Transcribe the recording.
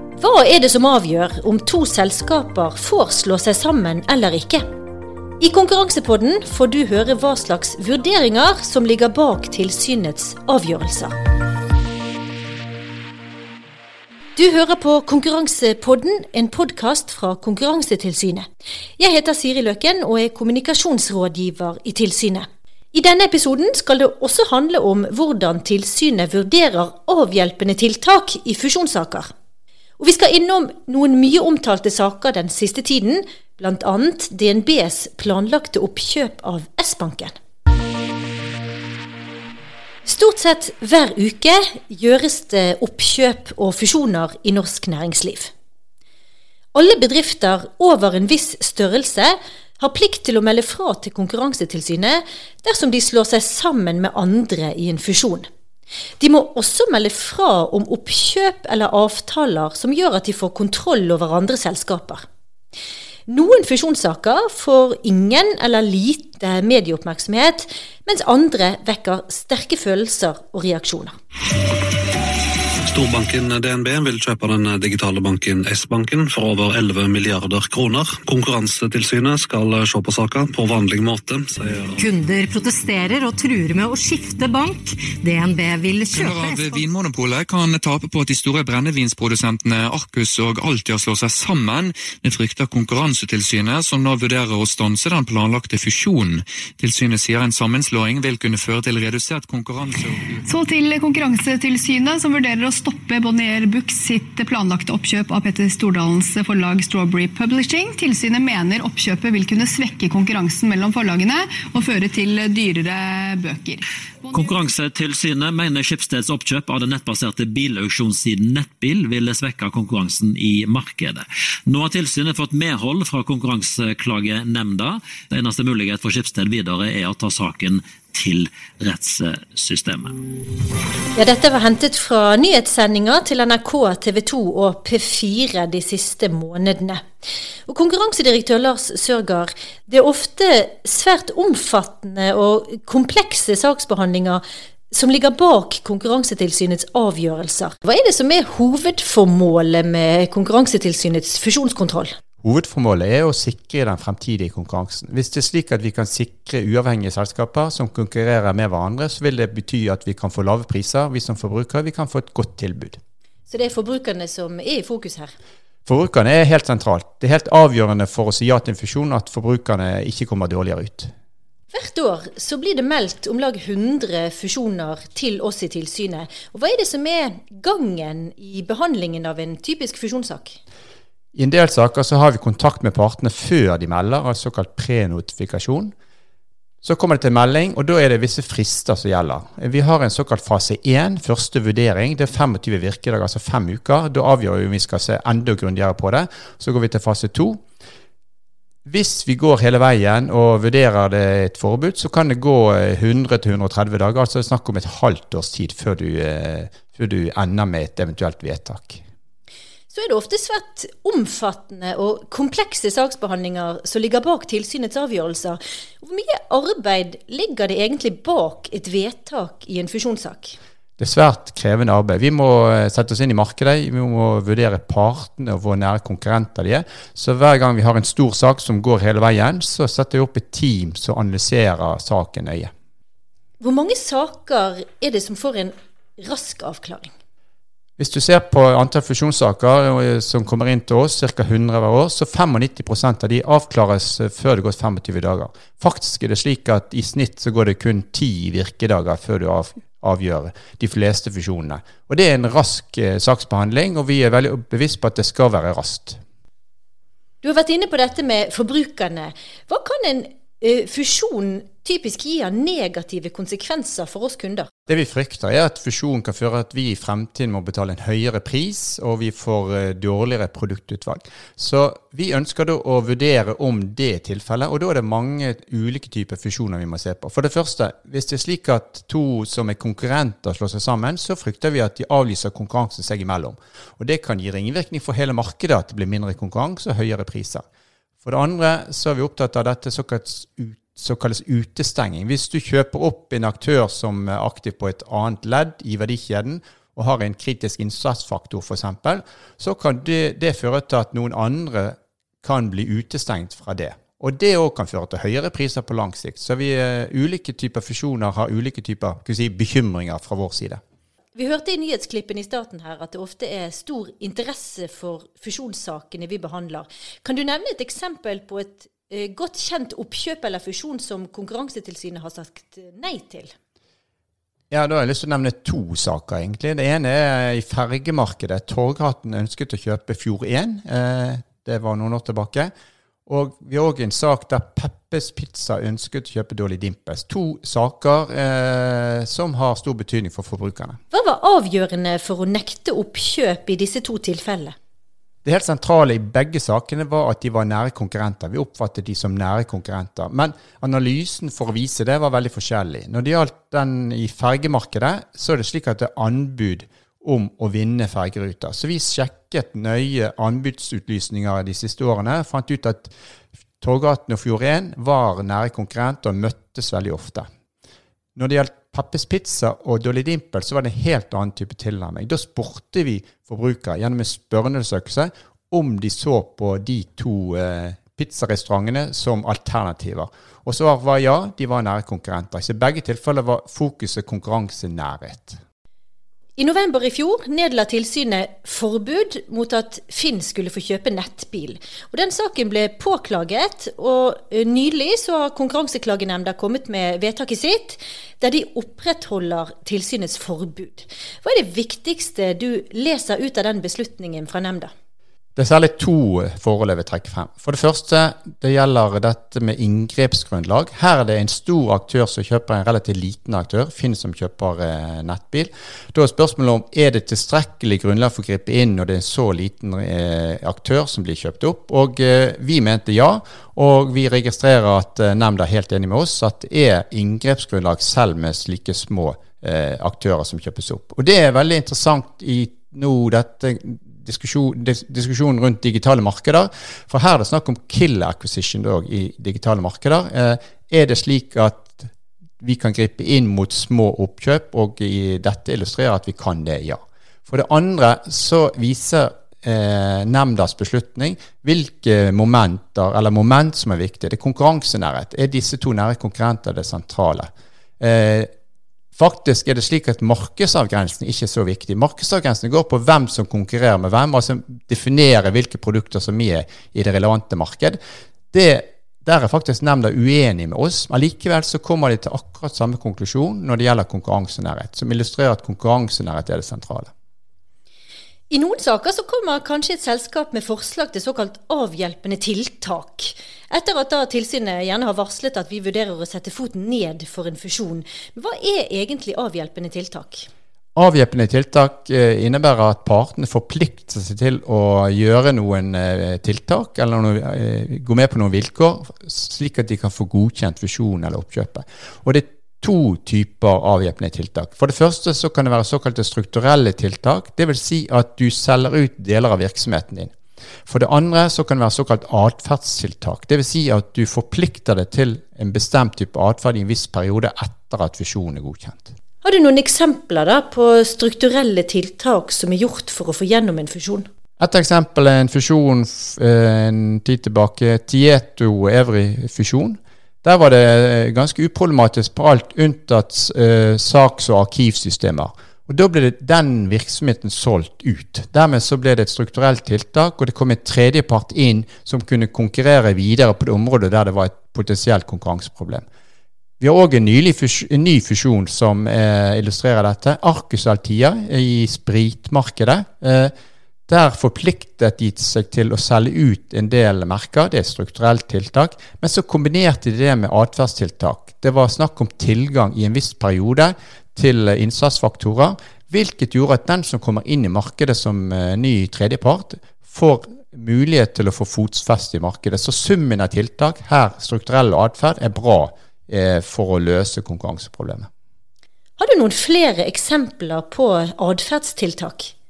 Hva er det som avgjør om to selskaper får slå seg sammen eller ikke? I Konkurransepodden får du høre hva slags vurderinger som ligger bak tilsynets avgjørelser. Du hører på Konkurransepodden, en podkast fra Konkurransetilsynet. Jeg heter Siri Løken og er kommunikasjonsrådgiver i tilsynet. I denne episoden skal det også handle om hvordan tilsynet vurderer avhjelpende tiltak i fusjonssaker. Og Vi skal innom noen mye omtalte saker den siste tiden, bl.a. DNBs planlagte oppkjøp av S-banken. Stort sett hver uke gjøres det oppkjøp og fusjoner i norsk næringsliv. Alle bedrifter over en viss størrelse har plikt til å melde fra til Konkurransetilsynet dersom de slår seg sammen med andre i en fusjon. De må også melde fra om oppkjøp eller avtaler som gjør at de får kontroll over andre selskaper. Noen fusjonssaker får ingen eller lite medieoppmerksomhet, mens andre vekker sterke følelser og reaksjoner. Storbanken DNB vil kjøpe den digitale banken S-banken for over 11 milliarder kroner. Konkurransetilsynet skal se på saka på vanlig måte, sier Kunder protesterer og truer med å skifte bank. DNB vil kjøpe S-banken. Vinmonopolet kan tape på at de store brennevinsprodusentene Arcus og Altia slår seg sammen. Det frykter Konkurransetilsynet, som nå vurderer å stanse den planlagte fusjonen. Tilsynet sier en sammenslåing vil kunne føre til redusert konkurranse. Så til Konkurransetilsynet, som vurderer å stoppe stoppe Bonnier Books sitt planlagte oppkjøp av Petter Stordalens forlag Strawberry Publishing. Tilsynet mener oppkjøpet vil kunne svekke konkurransen mellom forlagene og føre til dyrere bøker. Konkurransetilsynet mener Skipsteds oppkjøp av den nettbaserte bilauksjonssiden Nettbil ville svekke konkurransen i markedet. Nå har tilsynet fått medhold fra Konkurranseklagenemnda. Det eneste mulighet for Skipsted videre er å ta saken til rettssystemet. Ja, dette var hentet fra nyhetssendinger til NRK, TV 2 og P4 de siste månedene. Og Konkurransedirektør Lars Sørgaard, det er ofte svært omfattende og komplekse saksbehandlinger som ligger bak Konkurransetilsynets avgjørelser. Hva er det som er hovedformålet med Konkurransetilsynets fusjonskontroll? Hovedformålet er å sikre den fremtidige konkurransen. Hvis det er slik at vi kan sikre uavhengige selskaper som konkurrerer med hverandre, så vil det bety at vi kan få lave priser. Vi som forbrukere vi kan få et godt tilbud. Så det er forbrukerne som er i fokus her? Forbrukerne er helt sentralt. Det er helt avgjørende for å si ja til en fusjon at forbrukerne ikke kommer dårligere ut. Hvert år så blir det meldt om lag 100 fusjoner til oss i tilsynet. Og Hva er det som er gangen i behandlingen av en typisk fusjonssak? I en del saker så har vi kontakt med partene før de melder, altså såkalt prenotifikasjon. Så kommer det til melding, og da er det visse frister som gjelder. Vi har en såkalt fase 1, første vurdering. Det er 25 virkedager, altså fem uker. Da avgjør vi om vi skal se enda grundigere på det. Så går vi til fase 2. Hvis vi går hele veien og vurderer det et forbud, så kan det gå 100-130 dager. Altså snakk om et halvt års tid før du, eh, før du ender med et eventuelt vedtak så er det ofte svært omfattende og komplekse saksbehandlinger som ligger bak tilsynets avgjørelser. Hvor mye arbeid ligger det egentlig bak et vedtak i en fusjonssak? Det er svært krevende arbeid. Vi må eh, sette oss inn i markedet, vi må vurdere partene og hvor nære konkurrenter de er. Så hver gang vi har en stor sak som går hele veien, så setter vi opp et team som analyserer saken nøye. Hvor mange saker er det som får en rask avklaring? Hvis du ser på antall fusjonssaker eh, som kommer inn til oss, ca. 100 hver år, så 95% av de avklares eh, før det går 25 dager. Faktisk er det slik at i snitt så går det kun 10 virkedager før du avgjør de fleste fusjonene. Og Det er en rask eh, saksbehandling, og vi er veldig bevisst på at det skal være raskt. Du har vært inne på dette med forbrukerne. Hva kan en fusjon typisk gir negative konsekvenser for oss kunder. Det vi frykter er at fusjonen kan føre at vi i fremtiden må betale en høyere pris, og vi får eh, dårligere produktutvalg. Så vi ønsker da å vurdere om det er tilfellet, og da er det mange ulike typer fusjoner vi må se på. For det første, hvis det er slik at to som er konkurrenter slår seg sammen, så frykter vi at de avlyser konkurransen seg imellom. Og det kan gi ringvirkning for hele markedet, at det blir mindre konkurranse og høyere priser. For det andre så er vi opptatt av dette såkalt som utestenging. Hvis du kjøper opp en aktør som er aktiv på et annet ledd i verdikjeden, og har en kritisk innsatsfaktor f.eks., så kan det, det føre til at noen andre kan bli utestengt fra det. Og det òg kan føre til høyere priser på lang sikt. Så vi uh, ulike typer fusjoner har ulike typer si, bekymringer fra vår side. Vi hørte i nyhetsklippen i starten her at det ofte er stor interesse for fusjonssakene vi behandler. Kan du nevne et eksempel på et godt kjent oppkjøp eller fusjon som Konkurransetilsynet har sagt nei til? Ja, Da har jeg lyst til å nevne to saker. egentlig. Det ene er i fergemarkedet. Torghatten ønsket å kjøpe Fjord1. Eh, det var noen år tilbake. Og vi har òg en sak der Peppes Pizza ønsket å kjøpe Dolly Dimples. To saker eh, som har stor betydning for forbrukerne. Hva var avgjørende for å nekte oppkjøp i disse to tilfellene? Det helt sentrale i begge sakene var at de var nære konkurrenter. Vi oppfattet de som nære konkurrenter. Men analysen for å vise det var veldig forskjellig. Når det gjaldt den i fergemarkedet, så er det slik at det er anbud om å vinne fergeruter. Så vi sjekket nøye anbudsutlysninger de siste årene. Fant ut at Torgaten og Fjord 1 var nære konkurrenter og møttes veldig ofte. Når det gjaldt Peppes Pizza og Dolly Dimple, så var det en helt annen type tilnærming. Da spurte vi forbrukere gjennom en spørreundersøkelse om de så på de to eh, pizzarestaurantene som alternativer. Og svaret var ja, de var nære konkurrenter. Så i begge tilfeller var fokuset konkurransenærhet. I november i fjor nedla tilsynet forbud mot at Finn skulle få kjøpe nettbil. Og Den saken ble påklaget, og eh, nylig så har Konkurranseklagenemnda kommet med vedtaket sitt, der de opprettholder tilsynets forbud. Hva er det viktigste du leser ut av den beslutningen fra nemnda? Det er særlig to forhold jeg vil trekke frem. For det første, det gjelder dette med inngrepsgrunnlag. Her er det en stor aktør som kjøper en relativt liten aktør, Finn som kjøper eh, nettbil. Da er spørsmålet om er det tilstrekkelig grunnlag for å gripe inn når det er en så liten eh, aktør som blir kjøpt opp. Og eh, vi mente ja, og vi registrerer at eh, nemnda er helt enig med oss at det er inngrepsgrunnlag selv med slike små eh, aktører som kjøpes opp. Og det er veldig interessant i nå dette diskusjon, diskusjonen rundt digitale markeder. For her er det snakk om killer acquisition dog, i digitale markeder. Eh, er det slik at vi kan gripe inn mot små oppkjøp, og i dette illustrerer at vi kan det, ja. For det andre så viser eh, nemndas beslutning hvilke momenter, eller moment som er viktige. Det er konkurransenærhet. Er disse to nære konkurrenter det sentrale? Eh, Faktisk er det slik at markedsavgrensning ikke er så viktig. Markedsavgrensning går på hvem som konkurrerer med hvem, altså definerer hvilke produkter som er i det relevante marked. Det, der er faktisk nemnda uenig med oss. men likevel så kommer de til akkurat samme konklusjon når det gjelder konkurransenærhet, som illustrerer at konkurransenærhet er det sentrale. I noen saker så kommer kanskje et selskap med forslag til såkalt avhjelpende tiltak. Etter at da tilsynet gjerne har varslet at vi vurderer å sette foten ned for en fusjon. Hva er egentlig avhjelpende tiltak? Avhjelpende tiltak eh, innebærer at partene forplikter seg til å gjøre noen eh, tiltak, eller noe, eh, gå med på noen vilkår, slik at de kan få godkjent fusjonen eller oppkjøpet. Og det to typer avhjelpende tiltak. For det første så kan det være såkalte strukturelle tiltak. Dvs. Si at du selger ut deler av virksomheten din. For det andre så kan det være såkalt atferdstiltak. Dvs. Si at du forplikter deg til en bestemt type atferd i en viss periode etter at fusjonen er godkjent. Har du noen eksempler da på strukturelle tiltak som er gjort for å få gjennom en fusjon? Et eksempel er en fusjon eh, en tid tilbake, Tieto-Evry-fusjon. Der var det eh, ganske uproblematisk på alt unntatt eh, saks- og arkivsystemer. Og Da ble det den virksomheten solgt ut. Dermed så ble det et strukturelt tiltak, og det kom en tredjepart inn som kunne konkurrere videre på det området der det var et potensielt konkurranseproblem. Vi har òg en, en, ny fusjon som eh, illustrerer dette. Arcus Altia i spritmarkedet. Eh, der forpliktet de seg til å selge ut en del merker. Det er et strukturelt tiltak. Men så kombinerte de det med atferdstiltak. Det var snakk om tilgang i en viss periode til innsatsfaktorer, hvilket gjorde at den som kommer inn i markedet som uh, ny tredjepart, får mulighet til å få fotfeste i markedet. Så summen av tiltak, her strukturell atferd, er bra eh, for å løse konkurranseproblemet. Har du noen flere eksempler på atferdstiltak?